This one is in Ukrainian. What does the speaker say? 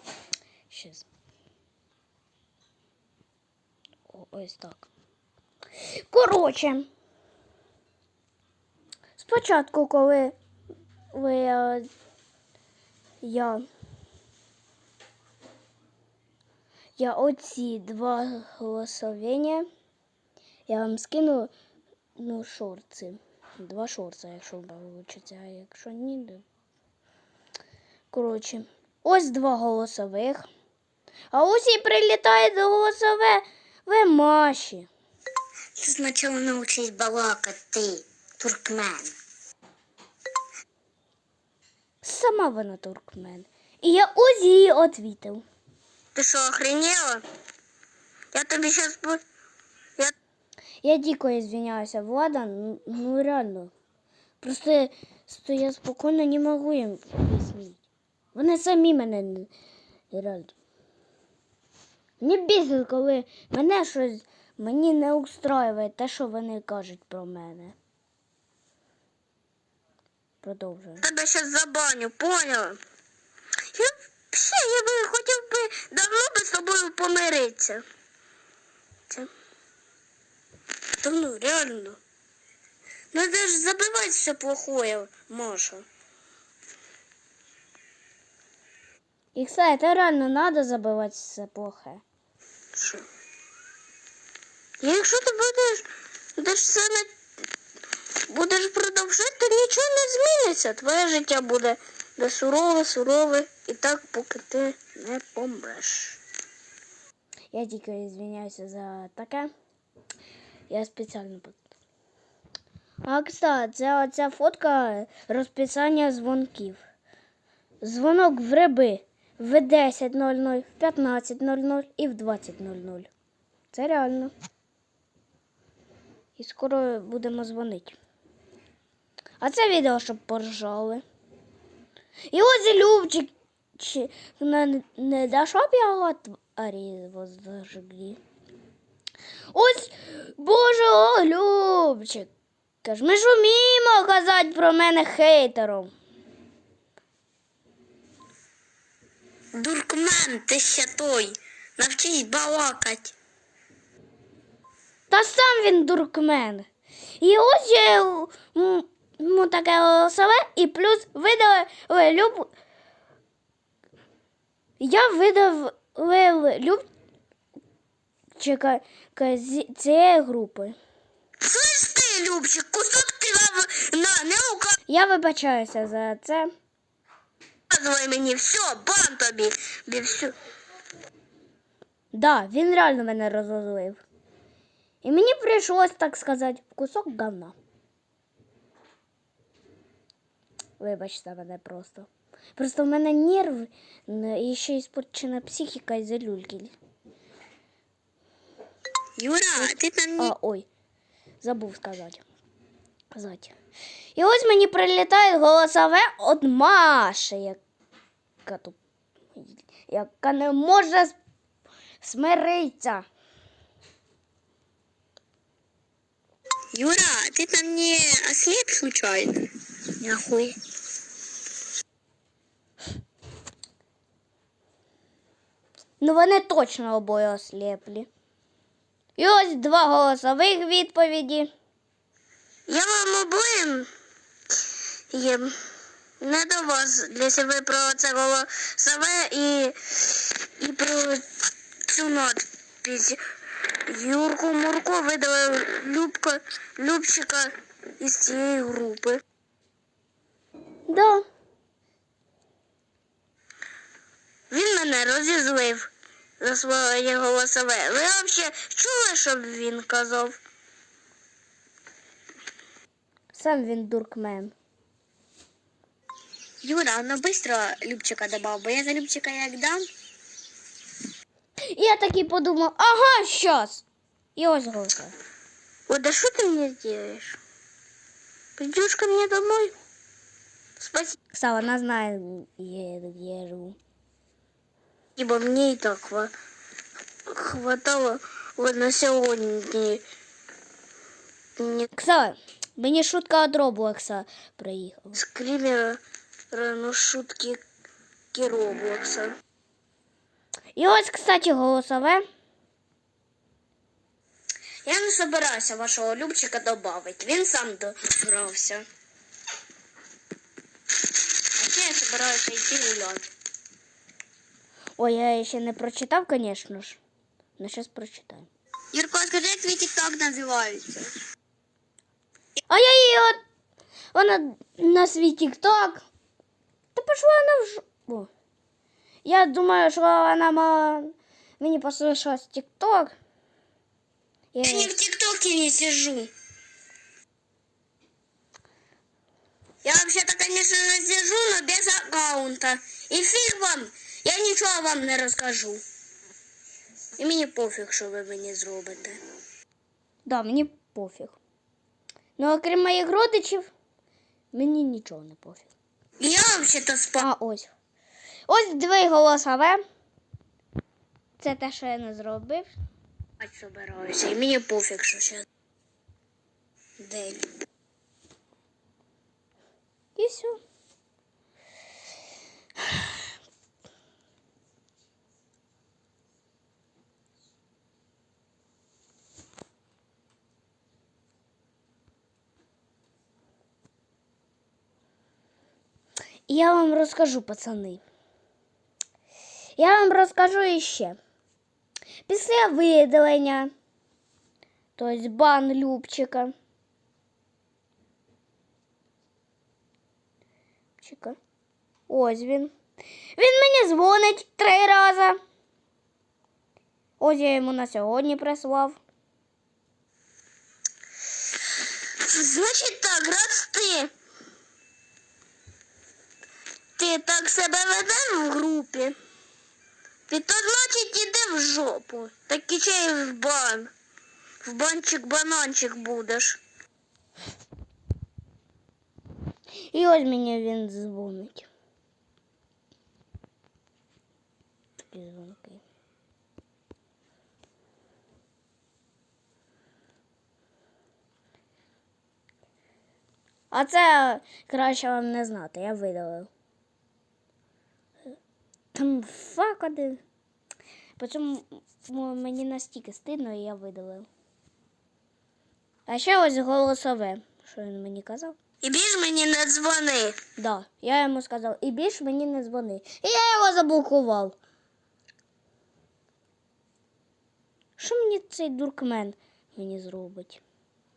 Щас. О, ось так. Коротше, спочатку, коли ви, е, я, я оці два голосовення, я вам скину ну, шорти два шорса, якщо вийде. А якщо ні, то... Коротше, ось два голосових. А ось і прилітає до голосове ви Маші. Я спочатку навчись балакати туркмен. Сама вона туркмен. І я ось її відвітив. Ти що, охренела? Я тобі зараз... Я... Дико извиняюся, Влада, ну, ну реально. Просто що я спокійно не можу їм об'яснити. Вони самі мене не реально. Мені бісить, коли мене щось мені не устраює те, що вони кажуть про мене. Продовжую. Тебе сейчас забаню, поняла? Я вообще, я би хотів би давно би з тобою помиритися. Це... Давно, реально. Надо ж забивати все плохое, Маша. І, кстати, реально треба забивати все плохе. Що? Якщо ти будеш, будеш це не будеш продовжити, то нічого не зміниться. Твоє життя буде де сурове, сурове, і так, поки ти не помреш. Я тільки звиняюся за таке. Я спеціально. А, кстати, це оця фотка розписання дзвонків. Дзвонок в риби в 10.00, в 15.00 і в 20.00. Це реально. І скоро будемо дзвонити. А це відео, щоб поржали. І ось Любчик чи не, не даш його тварі возжигли. Ось, боже, о, Любчик. Каж, ми ж вміємо казати про мене хейтером. Дуркмен, ти ще той. Навчись балакать. Та сам він дуркмен. І ось м, ну, таке голосове, і плюс видав Люб. Я видав Любчика з цієї групи. Слышь ти, Любчик, кусок ти на, на не Я вибачаюся за це. указуй мені, все, бан тобі. Бі, все. Да, він реально мене розозлив. І мені прийшлось, так сказати, кусок говна. Вибачте мене просто. Просто в мене нерв і ще й спорчена психіка із-за люлькіль. Юра, ти там не А, ой, забув сказати. Сказати. І ось мені прилітає голосове від Маші, яка тут, яка не може смиритися. Юра, ты там не ослеп случайно? Нахуй. Ну, вони точно обоє осліплі. І ось два голосових відповіді. Я вам обоїм є не до вас, якщо ви про це голосове і, і про цю надпись. Юрку Мурко видали Любка, Любчика із цієї групи. Да. Він мене розізлив за своє голосове. Ви взагалі чули, що він казав? Сам він дуркмен. Юра, ну быстро Любчика добав, бо я за Любчика як дам. І я такий подумав, ага, щас. І ось голосове. Вот, да что ты мне сделаешь? Придешь ко мне домой? Спасибо, Кстати, вона знає, є- де я живу. ибо мне и так хватало вот на сегодня. Оксана, мне шутка от Роблокса проехала. Скримера, ну шутки Роблокса. И вот, кстати, голосове. Я не собираюсь вашего Любчика добавить. Він сам добрався. А ще я собираюся йти гуляти. Ой, я еще не прочитав, конечно ж. но сейчас прочитаю. Юрко, скажи, як твій називається. А я її от... Вона на свій тік-ток. Та пішла вона в жопу. Я думаю, що вона мала... Мені послышалось тік-ток. Я... я не в тік-токі не сижу. Я вообще-то, конечно, сижу, но без аккаунта. И фиг вам, я нічого вам не розкажу. І мені пофіг, що ви мені зробите. Да, мені пофіг. Ну, окрім моїх родичів, мені нічого не пофіг. Я вообще-то спа. А, ось. Ось дві голосове. Це те, що я не зробив. спать собираюся. І мені пофіг, що ще день. І все. Я вам расскажу, пацаны. Я вам расскажу еще. После Після то есть бан Любчика. Чека. Ось він. Він мені дзвонить три рази. Ось я йому на сьогодні прислав. Значить так, град ти. Ти так себе ведеш в групі. І то значить іди в жопу. Так і ще й в бан. В банчик-бананчик будеш. І ось мені він дзвонить. Такі дзвонки. А це краще вам не знати, я видалив. Там фак один. Потім мені настільки стидно, і я видалив. А ще ось голосове, що він мені казав. І більш мені не дзвони. Да, я йому сказав, і більш мені не дзвони. І я його заблокував. Що мені цей дуркмен мені зробить?